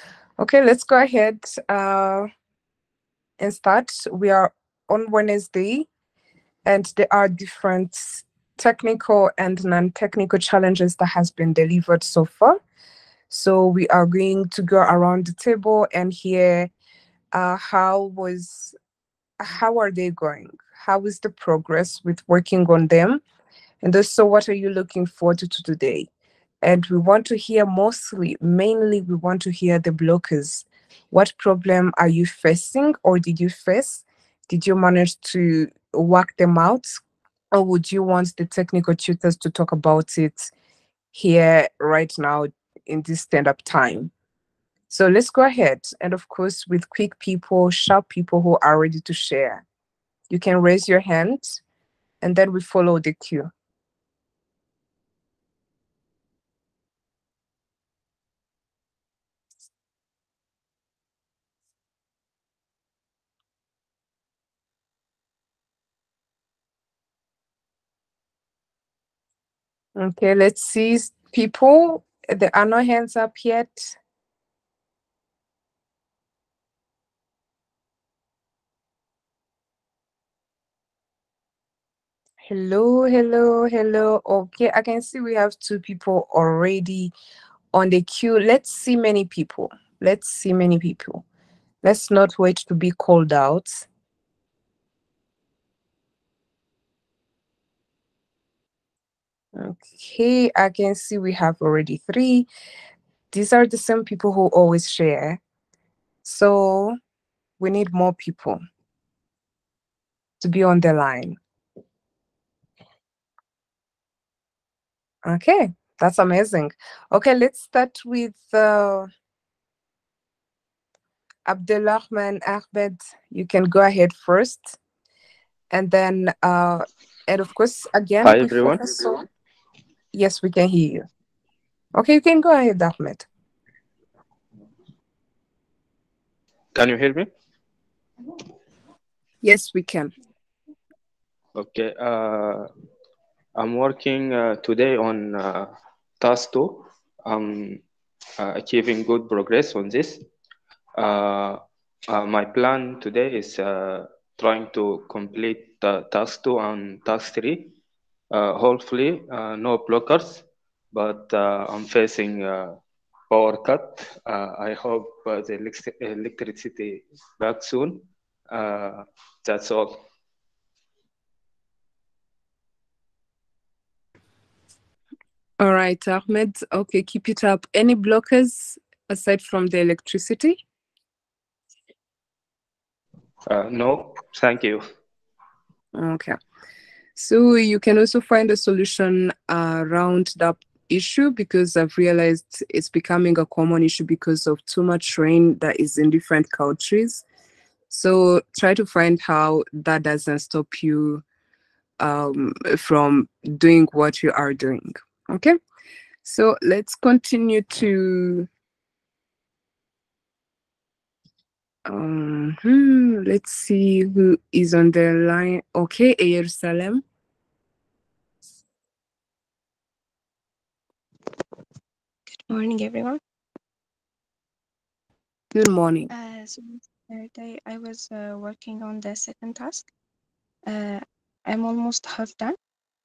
Okay, let's go ahead uh, and start. We are on Wednesday, and there are different technical and non-technical challenges that has been delivered so far. So we are going to go around the table and hear uh, how was how are they going? How is the progress with working on them? And also, what are you looking forward to today? And we want to hear mostly, mainly, we want to hear the blockers. What problem are you facing or did you face? Did you manage to work them out? Or would you want the technical tutors to talk about it here right now in this stand-up time? So let's go ahead. And of course, with quick people, sharp people who are ready to share. You can raise your hand and then we follow the cue. Okay, let's see people. There are no hands up yet. Hello, hello, hello. Okay, I can see we have two people already on the queue. Let's see many people. Let's see many people. Let's not wait to be called out. Okay, I can see we have already three. These are the same people who always share. So we need more people to be on the line. Okay, that's amazing. Okay, let's start with uh, Abdelrahman Ahmed. You can go ahead first. And then, uh, and of course, again, Hi, everyone. Yes, we can hear you. Okay, you can go ahead, Ahmed. Can you hear me? Yes, we can. Okay. Uh, I'm working uh, today on uh, task two. I'm uh, achieving good progress on this. Uh, uh, my plan today is uh, trying to complete uh, task two and task three. Uh, hopefully, uh, no blockers, but uh, I'm facing power cut. Uh, I hope uh, the elec- electricity back soon. Uh, that's all. All right, Ahmed. Okay, keep it up. Any blockers aside from the electricity? Uh, no, thank you. Okay. So you can also find a solution around that issue because I've realized it's becoming a common issue because of too much rain that is in different countries. So try to find how that doesn't stop you um, from doing what you are doing. Okay. So let's continue to um, hmm, let's see who is on the line. Okay, Ayer Salem. Morning, everyone. Good morning. Uh, so yesterday I was uh, working on the second task. Uh, I'm almost half done.